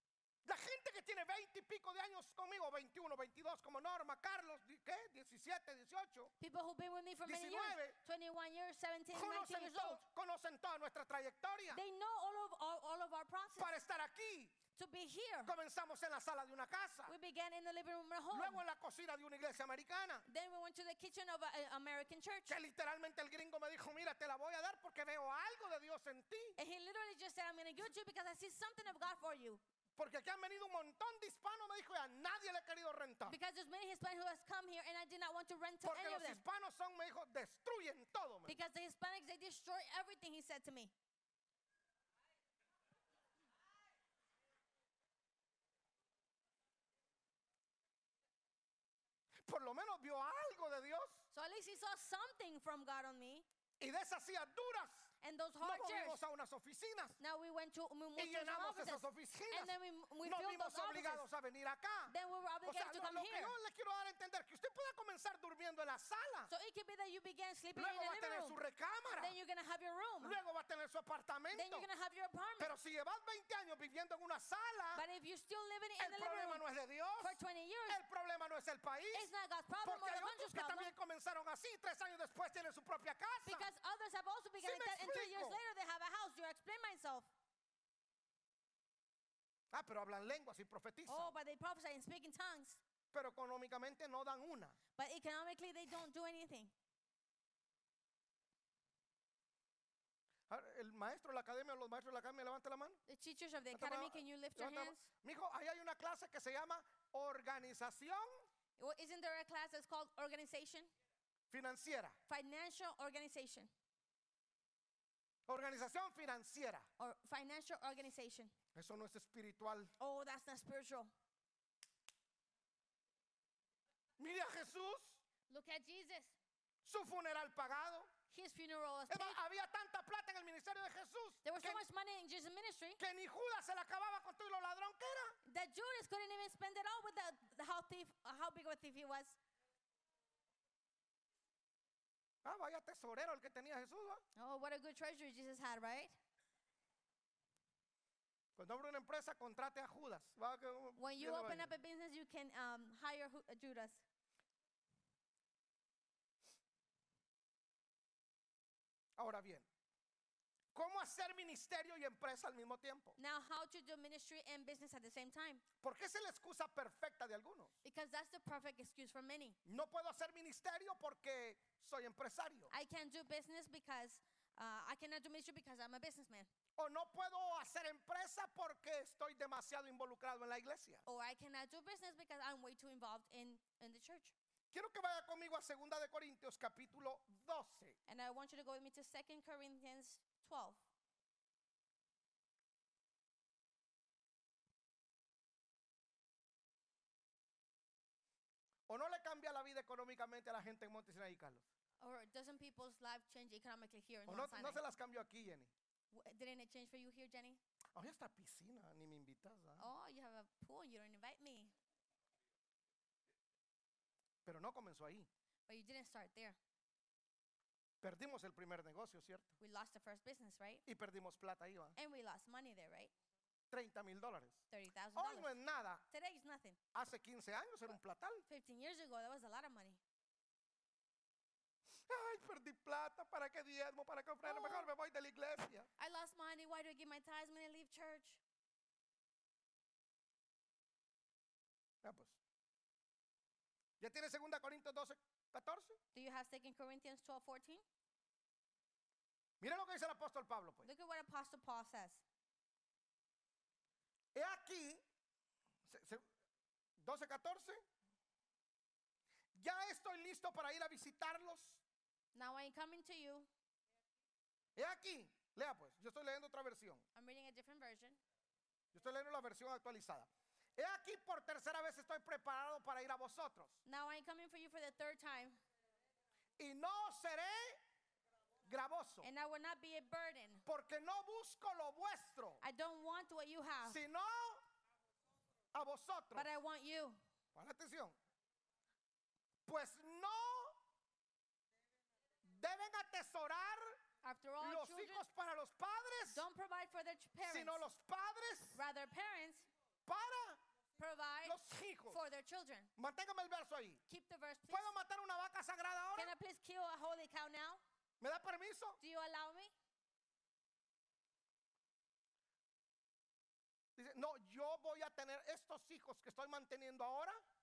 La gente que tiene 20 y pico de años conmigo, 21, 22 como Norma, Carlos, di- ¿qué? 17, 18. People who've been with me for many years, 19. 21 years, 17, 19 Conocen, years old. todo, conocen toda nuestra trayectoria. They know all of all, all of our process Para estar aquí, to be here. Comenzamos en la sala de una casa, We began in the living room at home. luego en la cocina de una iglesia americana, Then we went to the kitchen of an American church. que literalmente el gringo me dijo, mira, te la voy a dar porque veo algo de Dios en ti, And he literally just said, I'm going to give it to you because I see something of God for you. porque aquí han venido un montón de hispanos, me dijo, y a nadie le he querido rentar, Because there's many Hispanic who has come here and I did not want to rent to Oh. porque any of los them. hispanos son, me dijo, destruyen todo. me dijo. Because the Hispanics, they destroy everything, he said to me. Por lo menos vio algo de Dios So at least he saw something from God on me. y de esas sillas duras And those nos hard chairs. movimos a unas oficinas Now we went to we y moved to some llenamos esas offices. And oficinas. then we, we Nos filled vimos those offices. obligados a venir acá. Then we were O sea, obligated to lo, come lo que here. yo le quiero dar a entender que usted pueda comenzar durmiendo en la sala. So it could be that you began sleeping in Luego the va a living tener room. su recámara. Then you're going to have your room. Luego va a tener su Then apartamento. you're going to have your apartment. Pero si llevas 20 años viviendo en una sala, But if you're still living in el the living problema room no es de Dios. for 20 years, El problema no es el país. it's not God's problem Porque hay or otros the country's que problem. también comenzaron así. Tres años después tienen su propia casa. Because others have also begun Sí me that, and two years explico. later they have a house. You explain myself. Ah, pero hablan lenguas y profetizan. Oh, but they prophesy and speak in tongues. Pero económicamente no dan una. But economically, they don't do anything. A ver, Ah, El maestro de la academia, los maestros de la academia, levanta la mano. The teachers of the Levanta academy, mano, can you lift your levanta la hands? mano. Mijo, ahí hay una clase que se llama organización Well, Isn't there a class that's called organization? financiera. Financial organization. Organización financiera. Or financial organization. Eso no es espiritual. Oh, that's not spiritual. Mire a Jesús, Look at Jesus. su funeral pagado. His funeral was Es más, paid. había tanta plata en el ministerio de Jesús There was que, so much money in Jesus' ministry que ni Judas se la acababa con todo y lo ladrón que era. that Judas couldn't even spend it all with the, the how thief, uh, how big of a thief he was. Ah, vaya tesorero el que tenía Jesús. ¿va? Oh, what a good treasure Jesus had, right? Cuando abre una empresa, contrate a Judas. ¿va? Que, uh, When you tiene open vaina. up a business, you can um, hire Hu- uh, Judas. Ahora bien, ¿cómo hacer ministerio y empresa al mismo tiempo? Now, how to do ministry and business at the same time? Porque esa es la excusa perfect excuse for many. No puedo hacer ministerio porque soy empresario. I can't do business because uh, I cannot do ministry because I'm a businessman. O no puedo hacer empresa porque estoy demasiado involucrado en la iglesia. Or I cannot do business because I'm way too involved in, in the church. Quiero que vaya conmigo a 2 de Corintios capítulo 12. And I want you to go with me to 2 Corinthians 12. ¿O no le cambia la vida económicamente a la gente en Monte Sinaí, Carlos? Or doesn't people's life change economically here in ¿O Oh, no, Mount no se Sinai? las cambió aquí, Jenny? W- Didn't it change for you here, Jenny? Hoy hasta piscina, ni me invitas. ¿ah? Oh, you have a pool. You don't invite me. Pero no comenzó ahí. But you didn't start there. Perdimos el primer negocio, ¿cierto? We lost the first business, right? Y perdimos plata ahí, ¿va? And we lost money there, right? 30 mil dólares. $30,000. Hoy no es nada. Today is nothing. Hace 15 años era un platal. 15 years ago, that was a lot of money. Ay, perdí plata. ¿Para qué diezmo? ¿Para qué ofrenda? Oh. Mejor me voy de la iglesia. I lost money. Why do I give my tithes when I leave church? Ya pues. ¿Ya tiene 2 Corintios 12, 14? Do you have 2 Corinthians 12 14? Mira lo que dice el apóstol Pablo, pues. Look at what Apostle Paul says. He aquí, se- se- 12, 14. Ya estoy listo para ir a visitarlos. Now I am coming to you. He aquí, lea pues, yo estoy leyendo otra versión. I'm reading a different version. Yo estoy leyendo la versión actualizada. He aquí, por tercera vez estoy preparado para ir a vosotros. Now I am coming for you for the third time, Y no seré gravoso. and I will not be a burden. Porque no busco lo vuestro, I don't want what you have, sino a vosotros. but I want you. Pon atención. Pues no deben atesorar After all, los children hijos para los padres, don't provide for their ch- parents. sino los padres Rather, parents para provide los hijos. for their children. Manténgame el verso ahí. Keep the verse, please. ¿Puedo matar una vaca sagrada Can ahora? I please kill a holy cow now? ¿Me da permiso? Do you allow me? Dice, no, yo voy a tener estos hijos que estoy manteniendo ahora,